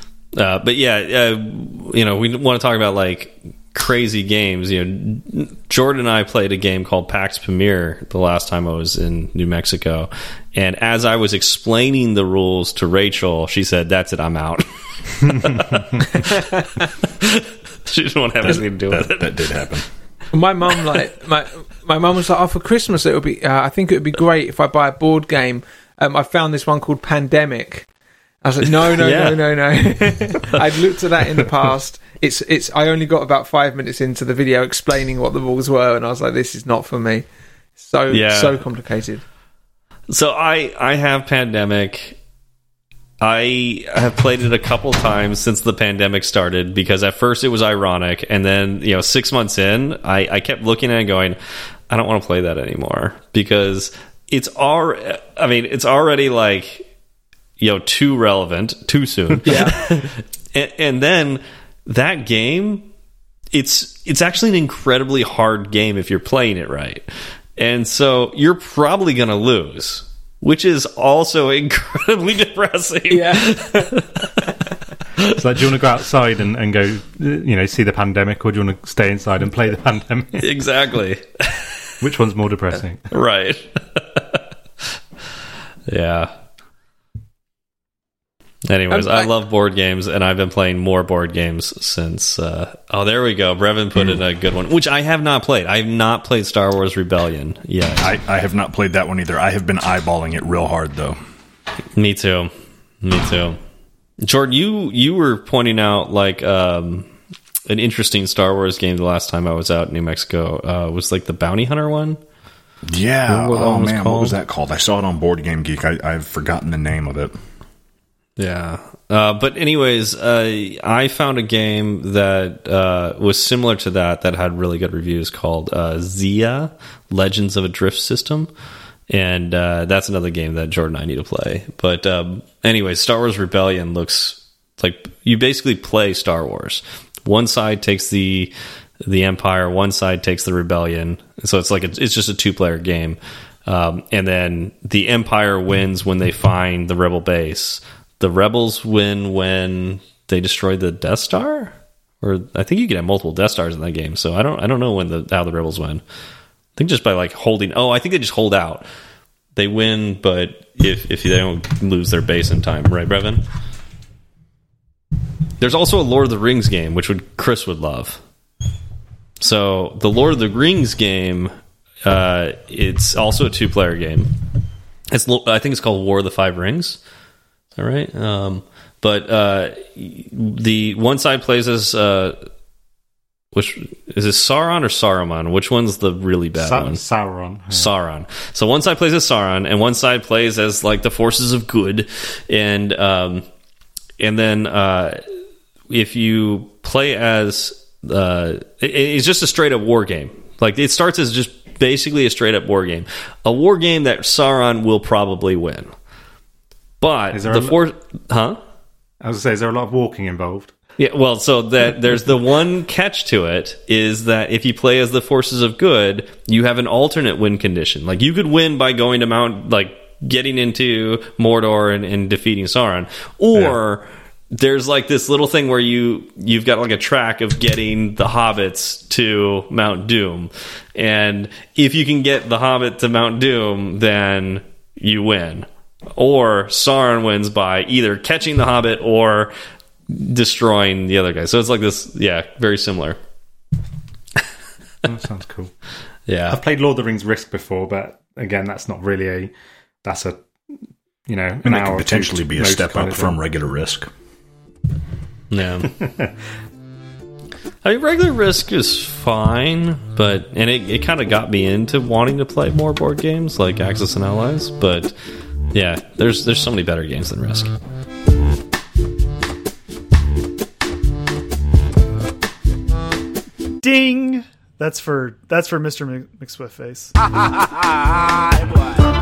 uh, but yeah, uh, you know, we want to talk about like crazy games. You know, Jordan and I played a game called Pax Pamir the last time I was in New Mexico, and as I was explaining the rules to Rachel, she said, "That's it, I'm out." she didn't want to have anything to do with That, it. that did happen. my mum like my my mum was like, "Oh, for Christmas it would be. Uh, I think it would be great if I buy a board game. Um, I found this one called Pandemic." I was like, "No, no, Yeah. no, no, no." I'd looked at that in the past. It's it's. I only got about five minutes into the video explaining what the rules were, and I was like, "This is not for me." So Yeah. so complicated. So I I have pandemic. I have played it a couple times since the pandemic started because at first it was ironic, and then you know six months in, I I kept looking at it and going, I don't want to play that anymore because it's already. I mean, it's already like you know too relevant too soon. Yeah. and, and then that game it's it's actually an incredibly hard game if you're playing it right and so you're probably going to lose which is also incredibly depressing yeah. So, do you want to go outside and, and go, you know, see the pandemic, or do you want to stay inside and play the pandemic? exactly Which one's more depressing? right yeah anyways i I- love board games and i've been playing more board games since uh oh there we go brevin put in a good one which i have not played i have not played star wars rebellion yet I, I have not played that one either. I have been eyeballing it real hard though. Me too. Me too. Jordan, you you were pointing out like um, an interesting Star Wars game the last time I was out in New Mexico. Uh, was like the Bounty Hunter one. Yeah. Remember what that oh one was man, what was that called? I saw it on Board Game Geek. I, I've forgotten the name of it. Yeah. Uh, but anyways, uh, I found a game that uh, was similar to that that had really good reviews called uh, Xia Legends of a Drift System. And uh, that's another game that Jordan and I need to play. But um, anyways, Star Wars Rebellion looks like you basically play Star Wars. One side takes the the Empire, one side takes the Rebellion. So it's like a, it's just a two player game. Um, and then the Empire wins when they find the Rebel base. The Rebels win when they destroy the Death Star, or I think you can have multiple Death Stars in that game. So I don't I don't know when the how the Rebels win. I think just by like holding. Oh, I think they just hold out. They win, but if if they don't lose their base in time, right, Brevin? There's also a Lord of the Rings game, which would Chris would love. So the Lord of the Rings game, uh, it's also a two player game. It's I think it's called War of the Five Rings. That right? Um, but uh, the one side plays as uh, which is it Sauron or Saruman? Which one's the really bad Sa one? Sauron. Yeah. Sauron. So one side plays as Sauron, and one side plays as like the forces of good, and um, and then uh, if you play as uh, it- it's just a straight up war game. Like it starts as just basically a straight up war game, a war game that Sauron will probably win. But Is there the for huh? I was gonna say, is there a lot of walking involved? Yeah, well, so that there's the one catch to it is that if you play as the forces of good, you have an alternate win condition. Like you could win by going to Mount, like getting into Mordor and, and defeating Sauron, or there's like this little thing where you you've got like a track of getting the hobbits to Mount Doom, and if you can get the hobbit to Mount Doom, then you win. Or Sauron wins by either catching the hobbit or destroying the other guy. So it's like this, yeah, very similar. That sounds cool. Yeah, I've played Lord of the Rings Risk before, but again, that's not really a. That's a, you know, an And it hour could potentially be a step up from regular risk. yeah. I mean, regular risk is fine, but and it, it kind of got me into wanting to play more board games like Axis and Allies. But yeah, there's there's so many better games than Risk. Ding. That's for that's for Mr. Mc- McSwift face. Hey,